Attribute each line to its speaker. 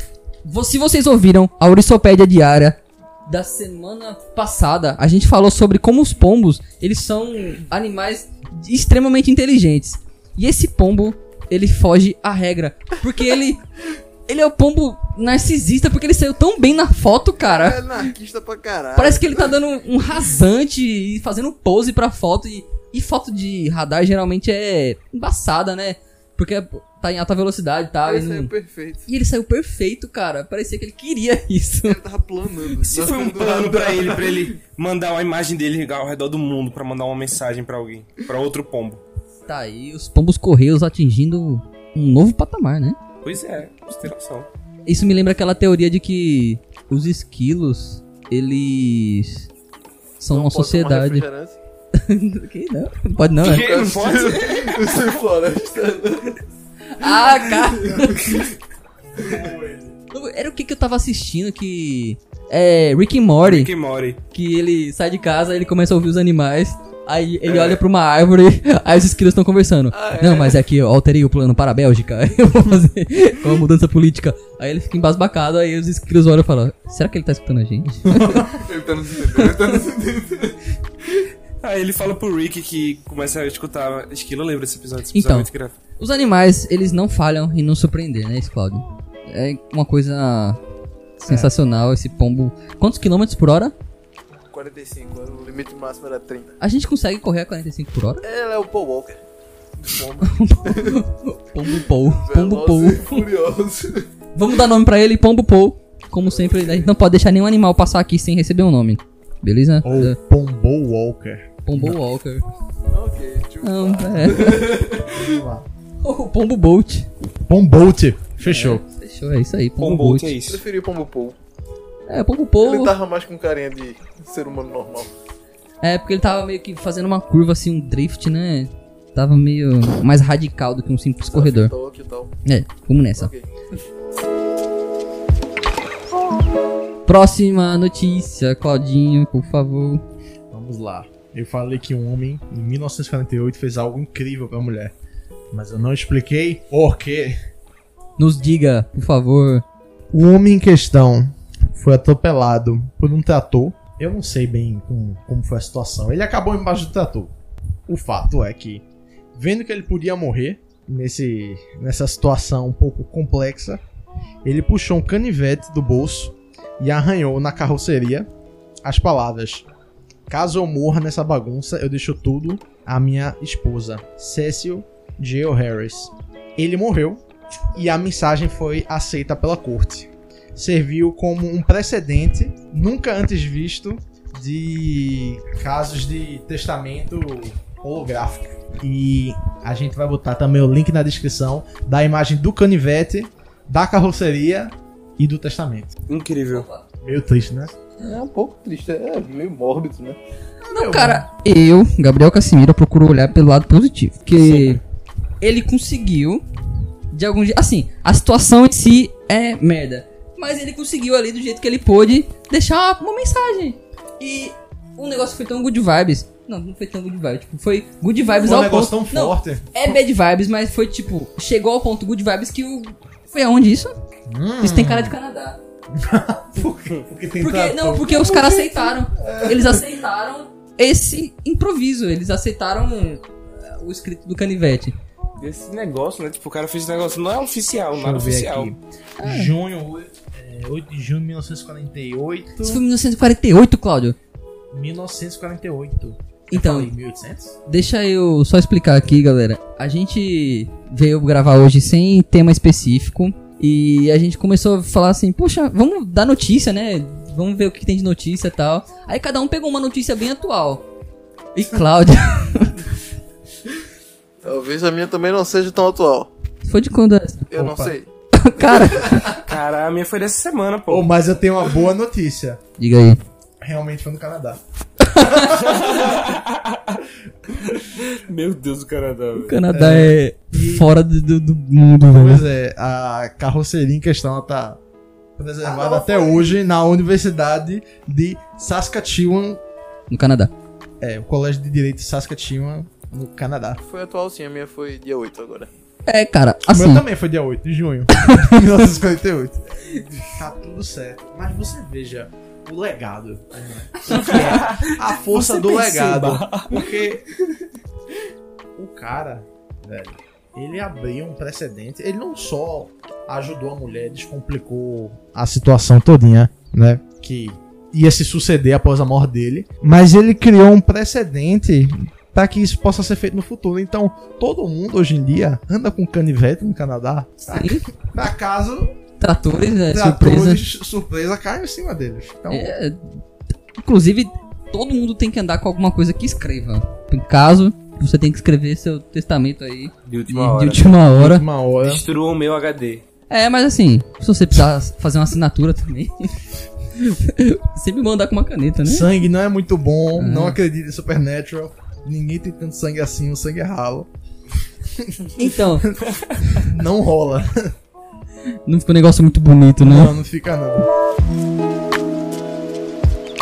Speaker 1: vo- se vocês ouviram a Ourissopédia Diária da semana passada, a gente falou sobre como os pombos, eles são animais extremamente inteligentes. E esse pombo, ele foge à regra. Porque ele. Ele é o pombo narcisista, porque ele saiu tão bem na foto,
Speaker 2: É
Speaker 1: cara.
Speaker 2: anarquista pra caralho.
Speaker 1: Parece que ele tá dando um rasante e fazendo pose pra foto. E, e foto de radar geralmente é embaçada, né? Porque tá em alta velocidade e tal. E,
Speaker 2: Esse aí é
Speaker 1: não-
Speaker 2: perfeito.
Speaker 1: e ele saiu perfeito, cara. Parecia que ele queria isso.
Speaker 2: Ele tava planando.
Speaker 3: Se foi um plano pra ele, pra ele mandar uma imagem dele ao redor do mundo, pra mandar uma mensagem pra alguém, pra outro pombo.
Speaker 1: Tá aí os pombos correios atingindo um novo patamar, né?
Speaker 3: Pois é, consideração.
Speaker 1: Isso me lembra aquela teoria de que os esquilos, eles são uma sociedade. Que não? Não Pode não, é?
Speaker 3: Não pode?
Speaker 2: Eu sei floresta.
Speaker 1: Ah, cara! Era o que que eu tava assistindo que. É. Rick and Morty,
Speaker 3: Rick and Morty.
Speaker 1: que ele sai de casa, ele começa a ouvir os animais. Aí ele olha pra uma árvore, aí os esquilos estão conversando.
Speaker 2: Ah, é.
Speaker 1: Não, mas é que eu alterei o plano para a Bélgica, eu vou fazer uma mudança política. Aí ele fica embasbacado, aí os esquilos olham e falam, será que ele tá escutando a gente?
Speaker 2: Ele tá nos entendendo. ele tá nos entendendo.
Speaker 3: Aí Ah, ele fala pro Rick que começa a escutar esquilo. Eu lembro desse episódio. Esse episódio
Speaker 1: Então.
Speaker 3: é muito engraçado.
Speaker 1: Os animais, eles não falham em nos surpreender, né, esse Cláudio? É uma coisa É. sensacional esse pombo. Quantos quilômetros por hora?
Speaker 2: 45, o limite máximo era 30.
Speaker 1: A gente consegue correr a 45 por hora?
Speaker 2: Ele é o Paul Walker. Do pombo.
Speaker 1: Pombo Pou. Pombo Pou.
Speaker 2: Veloz e Furioso.
Speaker 1: Vamos dar nome pra ele, Pombo Pou. Como sempre, a gente não pode deixar nenhum animal passar aqui sem receber um nome. Beleza?
Speaker 4: Ou
Speaker 1: É,
Speaker 4: Pombo Walker.
Speaker 1: Pombo Walker.
Speaker 2: ok, tipo,
Speaker 1: Não, é.
Speaker 4: Vamos lá.
Speaker 1: Ou Pombo Bolt.
Speaker 4: Pombolt. Fechou.
Speaker 1: Fechou, é isso aí. Pombo
Speaker 3: Pombolt
Speaker 1: Bolt.
Speaker 3: é isso.
Speaker 2: preferi o pombo Paul.
Speaker 1: É, Pombo Pou.
Speaker 2: Ele tava mais com carinha de ser humano normal.
Speaker 1: É, porque ele tava meio que fazendo uma curva assim, um drift, né? Tava meio mais radical do que um simples corredor.
Speaker 2: Tóquio e tal.
Speaker 1: É, vamos nessa.
Speaker 2: Ok.
Speaker 1: Próxima notícia, Claudinho, por favor.
Speaker 4: Vamos lá. Eu falei que um homem, em 1948, fez algo incrível pra mulher. Mas eu não expliquei por quê.
Speaker 1: Nos diga, por favor.
Speaker 4: O homem em questão foi atropelado por um trator. Eu não sei bem com- como foi a situação. Ele acabou embaixo do trator. O fato é que, vendo que ele podia morrer nesse, nessa situação um pouco complexa, ele puxou um canivete do bolso e arranhou na carroceria as palavras: Caso eu morra nessa bagunça, eu deixo tudo à minha esposa, Cecil Gale Harris. Ele morreu e a mensagem foi aceita pela corte. Serviu como um precedente nunca antes visto de casos de testamento holográfico. E a gente vai botar também o link na descrição da imagem do canivete, da carroceria e do testamento.
Speaker 3: Incrível.
Speaker 4: Meio triste, né?
Speaker 2: É um pouco triste, é meio mórbido, né?
Speaker 1: Não, cara, eu, Gabriel Casimiro, procuro olhar pelo lado positivo. Porque ele conseguiu, de algum jeito. Assim, a situação em si é merda. Mas ele conseguiu ali do jeito que ele pôde deixar uma mensagem. E o negócio foi tão good vibes. Não, não foi tão good vibes. Tipo, foi good vibes
Speaker 4: Foi um
Speaker 1: ao
Speaker 4: negócio
Speaker 1: ponto.
Speaker 4: tão
Speaker 1: Não,
Speaker 4: forte.
Speaker 1: É bad vibes, mas foi tipo, chegou ao ponto good vibes que o. Foi aonde isso?
Speaker 4: Hum.
Speaker 1: Isso tem cara de Canadá.
Speaker 4: Por quê? Porque tem
Speaker 1: Porque,
Speaker 4: trator. É.
Speaker 1: não, porque os caras aceitaram. Eles aceitaram esse improviso, eles aceitaram eh, o escrito do canivete.
Speaker 3: Esse negócio, né? Tipo, o cara fez esse negócio. Não é oficial,
Speaker 4: Deixa
Speaker 3: nada
Speaker 4: eu ver
Speaker 3: oficial.
Speaker 4: aqui. Junho, é, 8 de junho de 1948.
Speaker 1: Isso foi em 1948, Cláudio.
Speaker 4: 1948.
Speaker 1: Então,
Speaker 4: Falei 1800?
Speaker 1: Deixa eu só explicar aqui, galera. A gente veio gravar hoje sem tema específico e a gente começou a falar assim: "Poxa, vamos dar notícia, né? Vamos ver o que tem de notícia e tal". Aí cada um pegou uma notícia bem atual. E Cláudio,
Speaker 2: Talvez a minha também não seja tão atual.
Speaker 1: foi de quando é essa?
Speaker 2: Eu
Speaker 4: Opa.
Speaker 2: não sei.
Speaker 1: Cara,
Speaker 3: Cara, a minha foi dessa semana,
Speaker 4: Pô,
Speaker 3: pô.
Speaker 4: mas eu tenho uma boa notícia.
Speaker 1: diga aí.
Speaker 4: Realmente foi no Canadá.
Speaker 3: Oh, Meu Deus tá- do Canadá,
Speaker 1: O
Speaker 3: velho.
Speaker 1: Canadá é, fora do, do- do mundo, velho.
Speaker 4: Pois é, a carroceria em questão ela tá preservada
Speaker 2: Ah,
Speaker 4: até hoje na Universidade de Saskatchewan.
Speaker 1: No Canadá.
Speaker 4: É, o Colégio de Direito de Saskatchewan, no Canadá.
Speaker 2: Foi atual sim, a minha foi dia 8 agora.
Speaker 1: É, cara,
Speaker 4: O
Speaker 1: assim,
Speaker 4: meu também foi dia 8 de junho de 1948. Tá tudo certo. Mas você veja o legado. né? O que é a força
Speaker 3: Você
Speaker 4: do
Speaker 3: perceba.
Speaker 4: legado. Porque o cara, velho, ele abriu um precedente. Ele não só ajudou a mulher, descomplicou a situação todinha, né? Que ia se suceder após a morte dele. Mas ele criou um precedente para que isso possa ser feito no futuro. Então, todo mundo hoje em dia anda com canivete no Canadá.
Speaker 1: sim,
Speaker 4: Pra caso
Speaker 1: tratores, é, surpresa.
Speaker 4: tratores surpresa. surpresa caem em cima deles. Então,
Speaker 1: É, inclusive, todo mundo tem que andar com alguma coisa que escreva. Em caso, você tem que escrever seu testamento aí
Speaker 3: De
Speaker 1: de,
Speaker 3: última hora.
Speaker 1: de última hora.
Speaker 4: uma hora.
Speaker 3: Destruam o meu HD.
Speaker 1: É, mas assim, se você precisar fazer uma assinatura também, sempre bom andar com uma caneta, né?
Speaker 4: Sangue não é muito bom,
Speaker 1: Uhum.
Speaker 4: não acredite em Supernatural. Ninguém tem tanto sangue assim, o sangue é ralo.
Speaker 1: Então,
Speaker 4: Não rola.
Speaker 1: não ficou um negócio muito bonito, né?
Speaker 4: Não, não fica não.